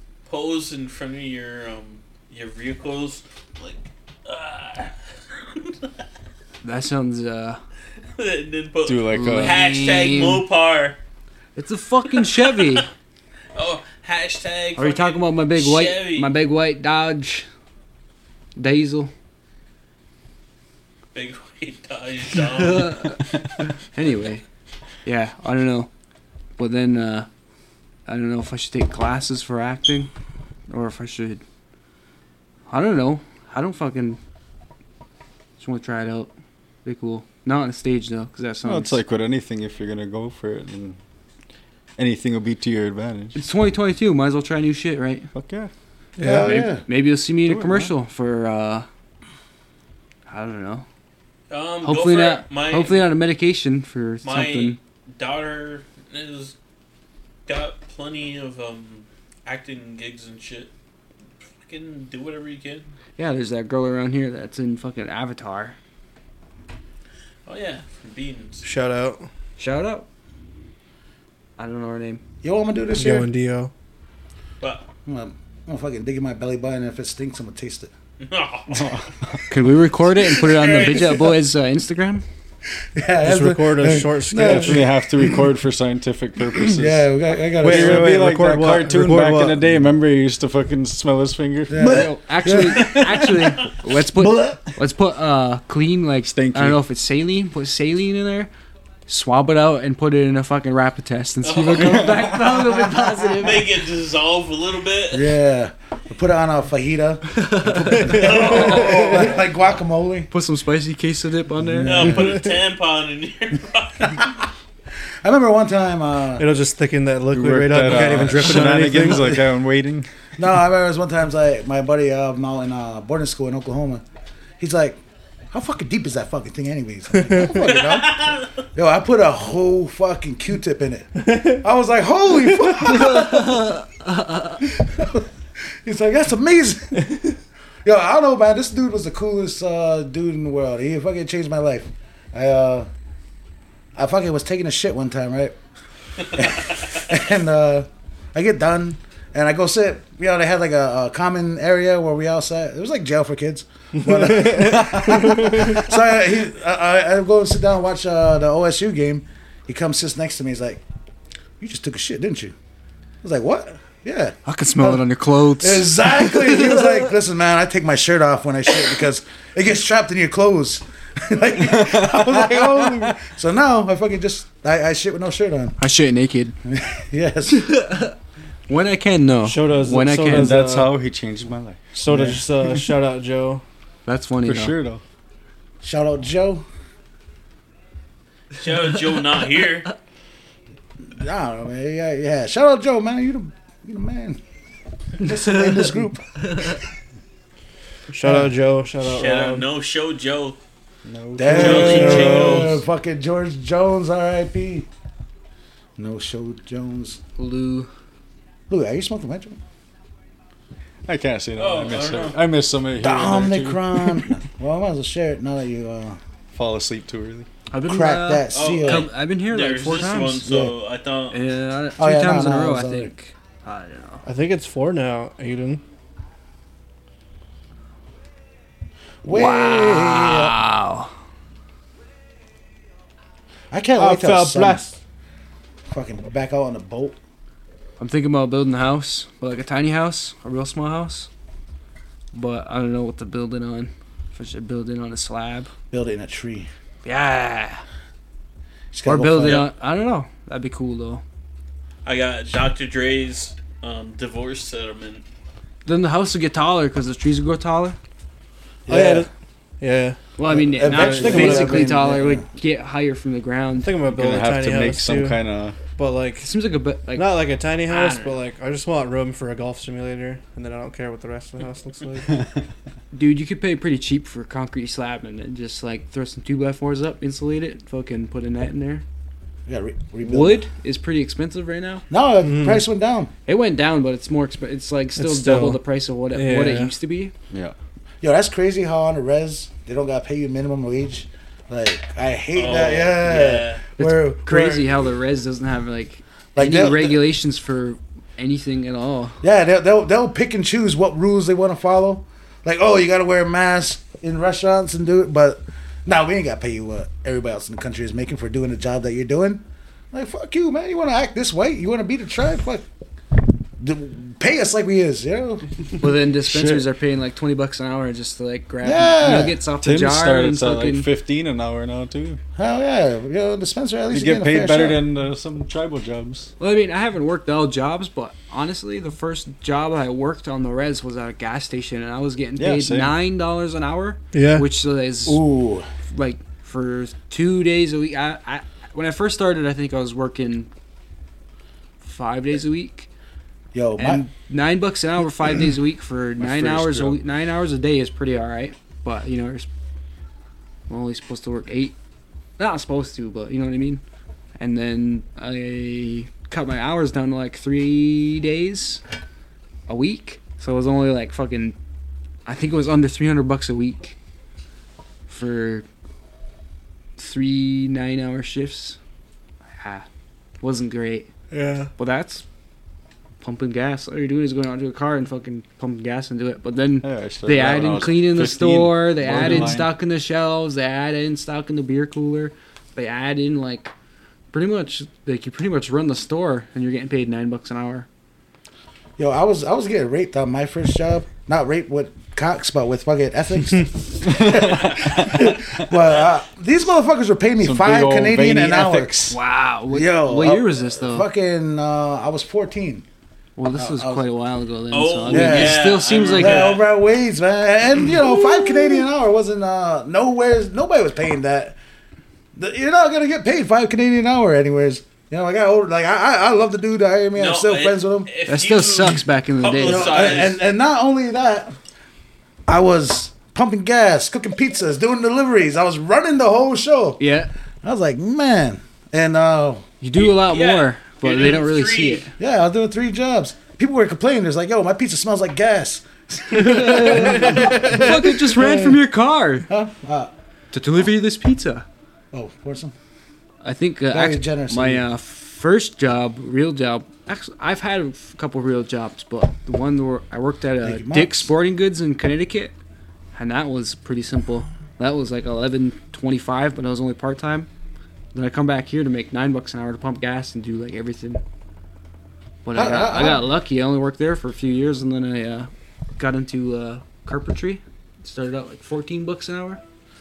pose in front of your um your vehicles like ah. that sounds uh. and then put Do like a. hashtag Lame. mopar It's a fucking Chevy. oh hashtag Are you talking fucking about my big Chevy. white, my big white Dodge Diesel? big white Dodge Dodge? Anyway, yeah, I don't know, but then uh, I don't know if I should take classes for acting, or if I should. I don't know. I don't fucking. Just want to try it out. Be cool. Not on a stage though, because that sounds. Well, it's like with anything, if you're gonna go for it, then anything will be to your advantage. It's 2022. Might as well try new shit, right? Fuck yeah. Yeah, Yeah. yeah. Maybe you'll see me in a Do it, man. commercial for. uh I don't know. Um, go Hopefully for not. it. My hopefully not a medication for my something. daughter has got plenty of um acting gigs and shit. Fucking do whatever you can. Yeah, there's that girl around here that's in fucking Avatar. Oh yeah, from beans. Shout out. Shout out. I don't know her name. You know what I'm gonna do this Joe year? and Dio. But I'm gonna, I'm gonna fucking dig in my belly button, and if it stinks, I'm gonna taste it. no, Could we record it and put it on the Bitch Up Boys uh, Instagram? Yeah, that's the- record a no, short no, sketch. We have to record for scientific purposes. Yeah, we got, I got Wait, It wait, would wait, be like record that what? cartoon Record back what? in the day. Remember, he used to fucking smell his finger. Yeah. Actually, actually, let's put Blah. let's put uh clean like Stinky. I don't know if it's saline. Put saline in there, swab it out, and put it in a fucking rapid test and see if it comes back probably positive. Make it dissolve a little bit. Yeah, we put it on a fajita, like, like guacamole. Put some spicy queso dip on there. Now put a tampon in your pocket. I remember one time. Uh, It'll just thicken that liquid right Ripped up. You that, can't uh, even drip it on anything. Shenanigans like I'm waiting. no, I remember it was one time like my buddy uh, I'm out in uh, boarding school in Oklahoma. He's like, "How fucking deep is that fucking thing, anyways?" I'm like, "I don't fucking know." Yo, I put a whole fucking Q-tip in it. I was like, "Holy fuck!" He's like, "That's amazing." Yo, I don't know, man. This dude was the coolest uh, dude in the world. He fucking changed my life. I uh, I fucking was taking a shit one time, right? and uh, I get done, and I go sit. You know, they had like a, a common area where we all sat. It was like jail for kids. But, uh, so I, he, I, I- I go sit down and watch uh, the OSU game. He comes sits next to me. He's like, "You just took a shit, didn't you?" I was like, "What?" Yeah. I can smell it on your clothes. Exactly. He was like, "Listen, man, I take my shirt off when I shit because it gets trapped in your clothes." like, I was like, "Holy!" So now I fucking just I, I shit with no shirt on. I shit naked Yes. when I can. No, Show does- when I so can. does- And that's uh, how he changed my life. So to just uh, shout out Joe. That's funny. For though. sure, though. Shout out Joe. Shout out Joe not here. I don't know, man. Yeah, yeah. Shout out Joe, man. You the you the man. Just in this group. Shout out Joe. Shout out. Shout Rob. out no show Joe. Damn, Jones. fucking George Jones, R.I.P. No show Jones. Lou. Lou, are you smoking my joint? I can't say that. Oh, I miss I don't her. I miss somebody here. and there, too. Omnicron. well, I might as well share it now that you uh, Fall asleep too early. I've been cracked uh, that oh, seal. come- I've been here like There's four this one, times. so I thought Yeah, three Oh, yeah, no, times in no, a row. it's I on think. I don't know. I think it's four now, Aiden. Way up. Wow. I can't I wait till felt sun blessed. fucking back out on the boat. I'm thinking about building a house, but like a tiny house, a real small house. But I don't know what to build it on. If I should build it on a slab. Build it in a tree. Yeah. Just Or gotta go build it on. find- I don't know. That'd be cool though. I got Dr. Dre's um, divorce settlement. Then the house would get taller because the trees would grow taller. Oh, yeah. Yeah. th- yeah. Well, I mean, not Eventually- basically Yeah. taller. It would get higher from the I ground. think I'm gonna You're build gonna a have tiny to make house some too. kind of. but like It seems like a bit like not like a tiny house, don't but like I just want room for a golf simulator, and then I don't care what the rest of the house looks like. Dude, you could pay pretty cheap for a concrete slab and then just like throw some two by fours up, insulate it, fucking put a net in there. You gotta re- rebuild. Wood is pretty expensive right now. No, the price went down. It went down, but it's more expensive. It's like still, It's still- double the price of what it, what it Yeah. used to be. Yeah. Yo, that's crazy how on the res they don't gotta pay you minimum wage. Like I hate Oh, that. Yeah, yeah. It's Where- crazy where- how the res doesn't have like, Like, any they'll- regulations for anything at all. yeah, they'll, they'll they'll pick and choose what rules they want to follow. Like, oh, you gotta wear a mask in restaurants and do it, but now we ain't gotta pay you what everybody else in the country is making for doing the job that you're doing. Like, fuck you, man. You want to act this way? You want to be the tribe? Fuck. D- Pay us like we is, you know. Well, then dispensaries are paying like twenty bucks an hour just to like grab Yeah. nuggets off the Tim jar and started at fucking. like 15 an hour now too. Hell yeah, you know, dispenser at You least get getting a paid fair better shot. than uh, some tribal jobs. well, I mean, I haven't worked all jobs, but honestly, the first job I worked on the res was at a gas station, and I was getting Yeah, paid same. nine dollars an hour. Yeah. which is Ooh, like for two days a week. I, I when I first started, I think I was working five days a week, yo, my, and nine bucks an hour, five days a week for nine first hours a job. week, nine hours a day is pretty all right. But you know, you're s- I'm only supposed to work eight. Not supposed to, but you know what I mean. And then I cut my hours down to like three days a week, so it was only like fucking. I think it was under three hundred bucks a week for three nine-hour shifts. Ah, wasn't great. yeah. Well, that's pumping gas. All you're doing is going out to a car and fucking pumping gas into it. But then Yeah, I started they that when add I in was cleaning the 15, store. They add in borderline. stock in the shelves. They add in stock in the beer cooler. They add in like pretty much like you pretty much run the store and you're getting paid nine bucks an hour. Yo, I was I was getting raped on my first job. Not raped with cocks, but with fucking ethics. but uh, these motherfuckers were paying me Some big five old Canadian veiny an hour. ethics. Wow. What, Yo, what uh, year was this though? Fucking, uh, I was fourteen. well, this was I was- quite a while ago then. so, Oh, I mean, yeah. It still I seems like remember a- Yeah. Yeah, over at Wade's, man. And you know, five Canadian an hour wasn't uh nowhere. Nobody was paying that. The- You're not gonna get paid five Canadian an hour anywhere's. You know, I got older. Like I, I, I love the dude. I mean, I'm still it- friends with him. if that still you- sucks back in the Couple day. You know, Size. and and not only that, I was pumping gas, cooking pizzas, doing deliveries. I was running the whole show. Yeah. I was like, man, and uh, You do a lot Yeah. more, but You're they don't doing really three. see it. yeah, I was doing three jobs. People were complaining. It's like, yo, my pizza smells like gas. Fuck, it just ran from your car Huh? Uh, to deliver you this pizza. oh, pour some. I think uh, Very act- generous my of you. uh, first job, real job. Actually, I've had a f- couple real jobs, but the one where I worked at uh, Mickey Mouse. Dick's Sporting Goods in Connecticut, and that was pretty simple. That was like eleven twenty-five, but I was only part time. Then I come back here to make nine bucks an hour to pump gas and do like everything. But I, I- got, I- I got lucky. I only worked there for a few years, and then I uh, got into uh, carpentry. Started out like fourteen bucks an hour.